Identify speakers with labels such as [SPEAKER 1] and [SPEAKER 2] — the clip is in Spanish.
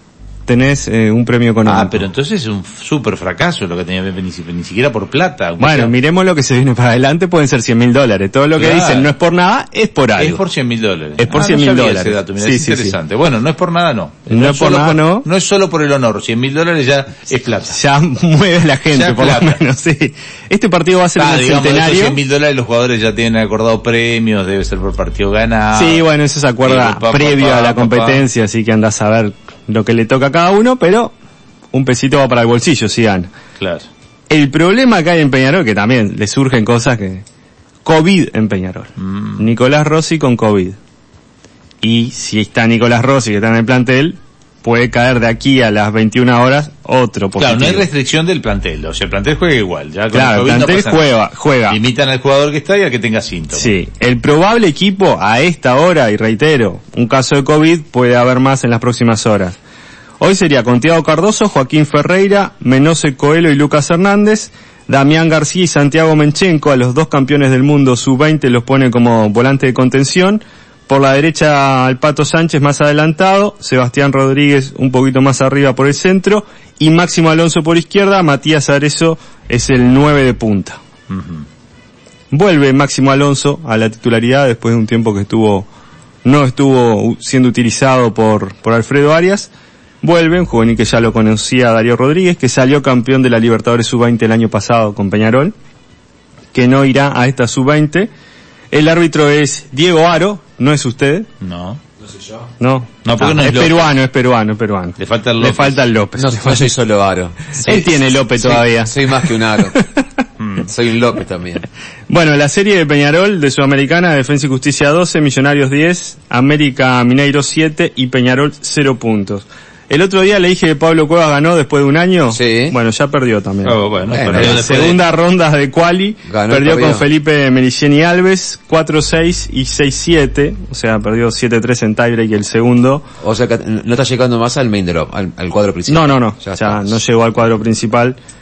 [SPEAKER 1] tenés eh, un premio económico.
[SPEAKER 2] Ah, pero entonces es un super fracaso lo que tenía que ni, si- ni siquiera por plata. aunque
[SPEAKER 1] Bueno,
[SPEAKER 2] sea-
[SPEAKER 1] miremos lo que se viene para adelante, pueden ser 100 mil dólares. Todo lo que
[SPEAKER 2] Claro.
[SPEAKER 1] dicen no es por nada, es por algo.
[SPEAKER 2] Es por 100 mil dólares.
[SPEAKER 1] Es por
[SPEAKER 2] Ah,
[SPEAKER 1] 100.000
[SPEAKER 2] no sabía
[SPEAKER 1] dólares.
[SPEAKER 2] Ese dato, mirá,
[SPEAKER 1] Sí,
[SPEAKER 2] es
[SPEAKER 1] sí,
[SPEAKER 2] interesante. Bueno, no es por nada, no.
[SPEAKER 1] No es por
[SPEAKER 2] solo
[SPEAKER 1] nada, no.
[SPEAKER 2] No es solo por el honor. 100 mil dólares ya es plata.
[SPEAKER 1] ya mueve a la gente,
[SPEAKER 2] Ya,
[SPEAKER 1] por
[SPEAKER 2] claro.
[SPEAKER 1] lo menos, sí. Este partido va a ser
[SPEAKER 2] Ah,
[SPEAKER 1] en el
[SPEAKER 2] digamos, de esos
[SPEAKER 1] centenario.
[SPEAKER 2] 100 mil dólares los jugadores ya tienen acordado premios, debe ser por partido ganado.
[SPEAKER 1] Sí, bueno, eso se acuerda
[SPEAKER 2] Ah, Sí, papá,
[SPEAKER 1] previo
[SPEAKER 2] papá,
[SPEAKER 1] a la
[SPEAKER 2] papá.
[SPEAKER 1] competencia, así que anda a saber lo que le toca a cada uno, pero un pesito va para el bolsillo, si gana.
[SPEAKER 2] Claro.
[SPEAKER 1] El problema que hay en Peñarol, que también le surgen cosas que... COVID en Peñarol.
[SPEAKER 2] Mm.
[SPEAKER 1] Nicolás Rossi con COVID. Y si está Nicolás Rossi, que está en el plantel, puede caer de aquí a las 21 horas otro positivo.
[SPEAKER 2] Claro, no hay restricción del plantel. O sea, el plantel juega igual. Ya con
[SPEAKER 1] Claro, el
[SPEAKER 2] COVID no
[SPEAKER 1] plantel
[SPEAKER 2] pasa nada.
[SPEAKER 1] juega, juega.
[SPEAKER 2] Limitan al jugador que está y al que tenga síntomas.
[SPEAKER 1] Sí, el probable equipo a esta hora, y reitero, un caso de COVID puede haber más en las próximas horas. Hoy sería con Tiago Cardoso, Joaquín Ferreira, Menose Coelho y Lucas Hernández, Damián García y Santiago Menchenko, a los dos campeones del mundo sub-20 los pone como volante de contención. Por la derecha al Pato Sánchez más adelantado, Sebastián Rodríguez un poquito más arriba por el centro y Máximo Alonso por izquierda, Matías Arezo es el 9 de punta. Vuelve Máximo Alonso a la titularidad después de un tiempo que estuvo no estuvo u- siendo utilizado por, por Alfredo Arias. Vuelve un juvenil que ya lo conocía Darío Rodríguez, que salió campeón de la Libertadores Sub-20 el año pasado con Peñarol, que no irá a esta Sub-20. El árbitro es Diego Aro, no es usted,
[SPEAKER 2] No.
[SPEAKER 1] no. Ah,
[SPEAKER 2] No, porque no es
[SPEAKER 1] es
[SPEAKER 2] López.
[SPEAKER 1] peruano, es peruano, es peruano.
[SPEAKER 2] Le falta el
[SPEAKER 1] Le
[SPEAKER 2] López.
[SPEAKER 1] falta el López.
[SPEAKER 3] No, no soy solo aro.
[SPEAKER 1] Él tiene López
[SPEAKER 3] Soy-
[SPEAKER 1] todavía.
[SPEAKER 3] Soy, más que un aro. Mm, soy un López también.
[SPEAKER 1] Bueno, la serie de Peñarol de Sudamericana, Defensa y Justicia 12, Millonarios 10, América Mineiro 7 y Peñarol 0 puntos. El otro día le dije que Pablo Cuevas ganó después de un año.
[SPEAKER 3] Sí.
[SPEAKER 1] Bueno, ya perdió también.
[SPEAKER 2] Ah, bueno,
[SPEAKER 3] Bueno,
[SPEAKER 2] pero
[SPEAKER 3] la
[SPEAKER 2] después
[SPEAKER 1] En
[SPEAKER 2] de-
[SPEAKER 1] segunda ronda de quali,
[SPEAKER 3] Ganó
[SPEAKER 1] perdió
[SPEAKER 3] el
[SPEAKER 1] con
[SPEAKER 3] pabellón.
[SPEAKER 1] Felipe Merilleni Alves 4-6 y 6-7, o sea, perdió 7-3 en tiebreak el segundo.
[SPEAKER 3] O sea que no está llegando más al main drop, al, al cuadro
[SPEAKER 1] No,
[SPEAKER 3] principal.
[SPEAKER 1] no, no. Ya,
[SPEAKER 3] está.
[SPEAKER 1] no llegó al cuadro principal,